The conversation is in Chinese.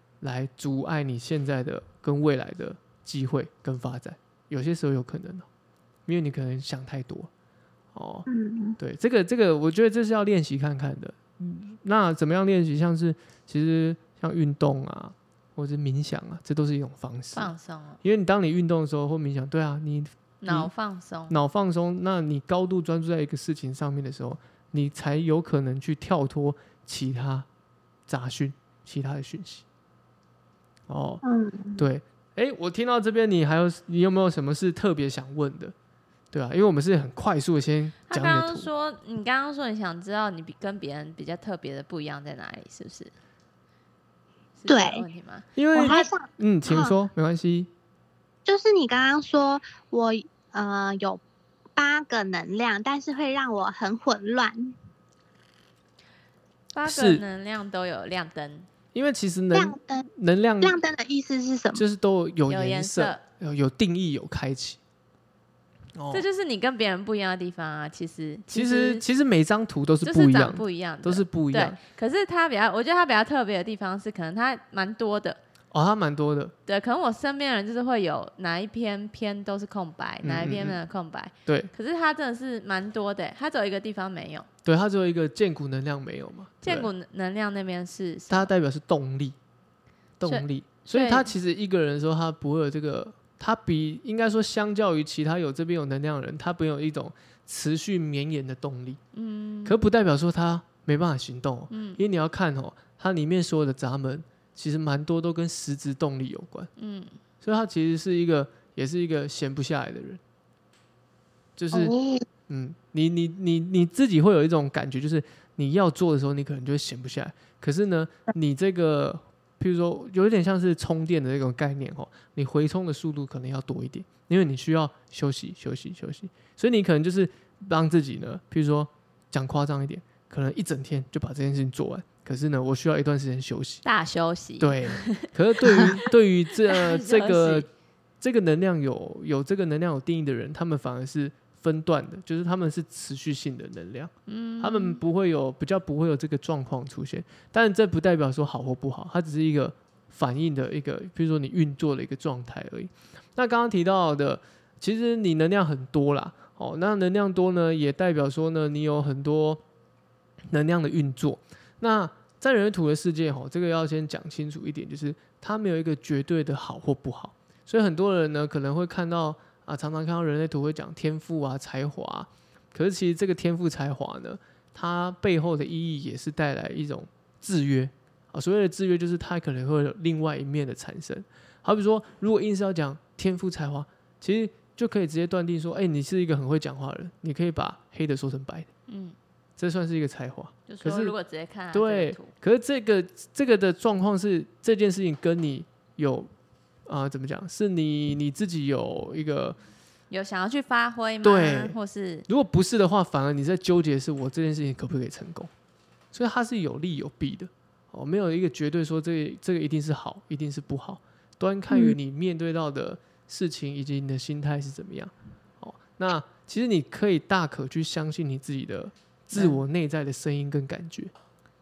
来阻碍你现在的跟未来的机会跟发展，有些时候有可能、哦，因为你可能想太多哦。嗯，对，这个这个，我觉得这是要练习看看的。嗯，那怎么样练习？像是其实像运动啊，或者是冥想啊，这都是一种方式。放松哦，因为你当你运动的时候或冥想，对啊，你脑放松，脑放松，那你高度专注在一个事情上面的时候，你才有可能去跳脱其他杂讯、其他的讯息。哦，嗯，对，哎，我听到这边，你还有你有没有什么是特别想问的？对啊，因为我们是很快速的先他讲刚你的刚图。说，你刚刚说你想知道你比跟别人比较特别的不一样在哪里，是不是？是这个对问题 吗？因为我还想，嗯，请嗯说，没关系。就是你刚刚说我呃有八个能量，但是会让我很混乱。八个是能量都有亮灯，因为其实能亮灯，能量亮灯的意思是什么？就是都有有颜颜色色，有有定义，有开启。哦这就是你跟别人不一样的地方啊。其实，其实其实每张图都是就是不一长样，不一样的，都是不一对样。。可是他比较，我觉得他比较特别的地方是，可能他蛮多的。哦，它蛮多的，对，可能我身边的人就是会有哪一篇篇都是空白，嗯哪一嗯篇嗯没有空白。对可是他真的是蛮多的，欸他只有一个地方没有。对，它只有一个剑骨能量没有嘛？对建骨能量那边是什么它代表是动力，所以动力。所以所以它其实一个人的时候，它不会有这个，它比应该说相较于其他有这边有能量的人，他没有一种持续绵延的动力。嗯，可不代表说他没办法行动、哦，嗯因为你要看哦，它里面所有的闸门其实蛮多都跟实质动力有关，嗯，所以他其实是一个也是一个闲不下来的人，就是、哦，嗯，你你你你自己会有一种感觉，就是你要做的时候，你可能就会闲不下来。可是呢，你这个，譬如说，有一点像是充电的那种概念哦，你回充的速度可能要多一点，因为你需要休息、休息、休息。所以你可能就是让自己呢，譬如说讲夸张一点，可能一整天就把这件事情做完。可是呢，我需要一段时间休息。大休息。，对，可是对于对于这大这休个息这个能量有有这个能量有定义的人，他们反而是分段的，就是他们是持续性的能量，嗯，他们不会有比较不会有这个状况出现。但这不代表说好或不好，它只是一个反应的一个，比如说你运作的一个状态而已。那刚刚提到的，其实你能量很多啦，哦，那能量多呢，也代表说呢，你有很多能量的运作。那在人类图的世界，吼，这个要先讲清楚一点，就是它没有一个绝对的好或不好，所以很多人呢可能会看到啊，常常看到人类图会讲天赋啊、才华啊、可是其实这个天赋才华呢，它背后的意义也是带来一种制约啊。所谓的制约，就是它可能会有另外一面的产生。好比说，如果硬是要讲天赋才华，其实就可以直接断定说，哎、你是一个很会讲话的人，你可以把黑的说成白的，嗯，这算是一个才华。就可说是如果直接看它这个对图，可是这个这个的状况是这件事情跟你有啊、怎么讲？是你你自己有一个，有想要去发挥吗？对或是如果不是的话，反而你在纠结是我这件事情可不可以成功，所以它是有利有弊的哦，没有一个绝对说这这个一定是好，一定是不好，端看于嗯你面对到的事情以及你的心态是怎么样哦。那其实你可以大可去相信你自己的自我内在的声音跟感觉